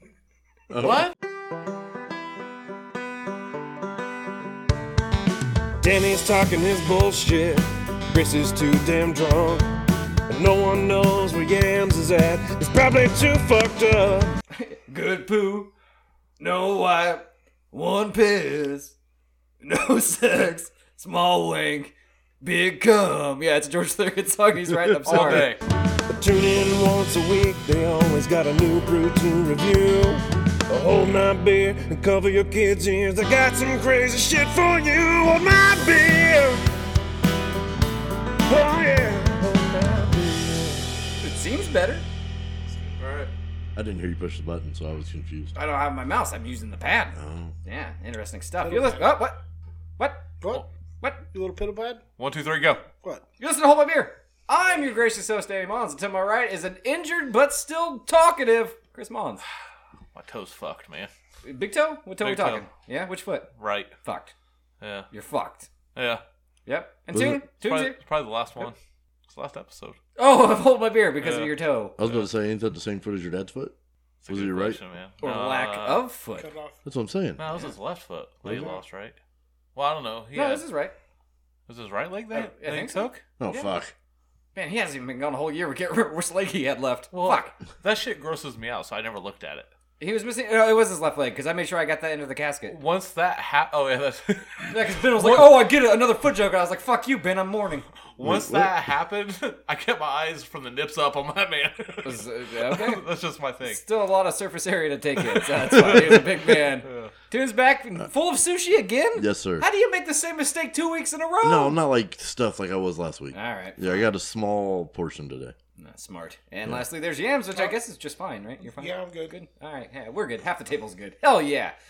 What? Danny's talking his bullshit. Chris is too damn drunk. And no one knows where Yams is at. He's probably too fucked up. Good poo, no wipe, one piss, no sex, small wink, big cum. Yeah, it's a George Thurgood song. He's writing them all day. But tune in once a week. They always got a new brew to review. A whole nine beer and cover your kids' ears. I got some crazy shit for you. Hold my beer. Oh yeah. Hold my beer. It seems better. Alright. I didn't hear you push the button, so I was confused. I don't have my mouse. I'm using the pad. Oh. Yeah, interesting stuff. You listen. Oh, what? What? What? What? You little piddle pad? One, two, three, go. What? You listen to Hold My Beer. I'm your gracious host, Danny Mons, and to my right is an injured but still talkative Chris Mons. My toe's fucked, man. Big toe? What toe we Big toe. talking? Yeah, which foot? Right. Fucked. Yeah. You're fucked. Yeah. Yep. And Was tune, it- tune's Probably, here. it's probably the last one. It's the last episode. Oh, I've hold my beer because of Yeah. your toe I was about to say, ain't that the same foot as your dad's foot? It's a Was good he right? question, man. or Nah, lack of foot. Cut it off. That's what I'm saying. No, it was his left foot that he Was it? lost, right? Well, I don't know. He No, had- this is right. was his right leg I that think so. took? Oh Yeah. fuck! Man, he hasn't even been gone a whole year. We can't remember which leg he had left. Well, Fuck. That shit grosses me out, so I never looked at it. He was missing. No, it was his left leg because I made sure I got that into the casket. Once that happened, oh yeah, that's Yeah, because Ben was like, "Oh, I get it, another foot joke." And I was like, "Fuck you, Ben. I'm mourning." once Wait, what? that happened, I kept my eyes from the nips up on that man. It was, uh, okay. that's just my thing. Still a lot of surface area to take in. So that's why he's a big man. Yeah. Tune's back, full of sushi again. Yes, sir. How do you make the same mistake two weeks in a row? No, I'm not like stuff like I was last Ah. week. All right. Yeah, I got a small portion today. Not smart. And lastly, there's yams, which I guess is just fine, right? You're fine. Yeah, I'm good. Good. All right. Yeah, we're good. Half the table's good. Hell yeah.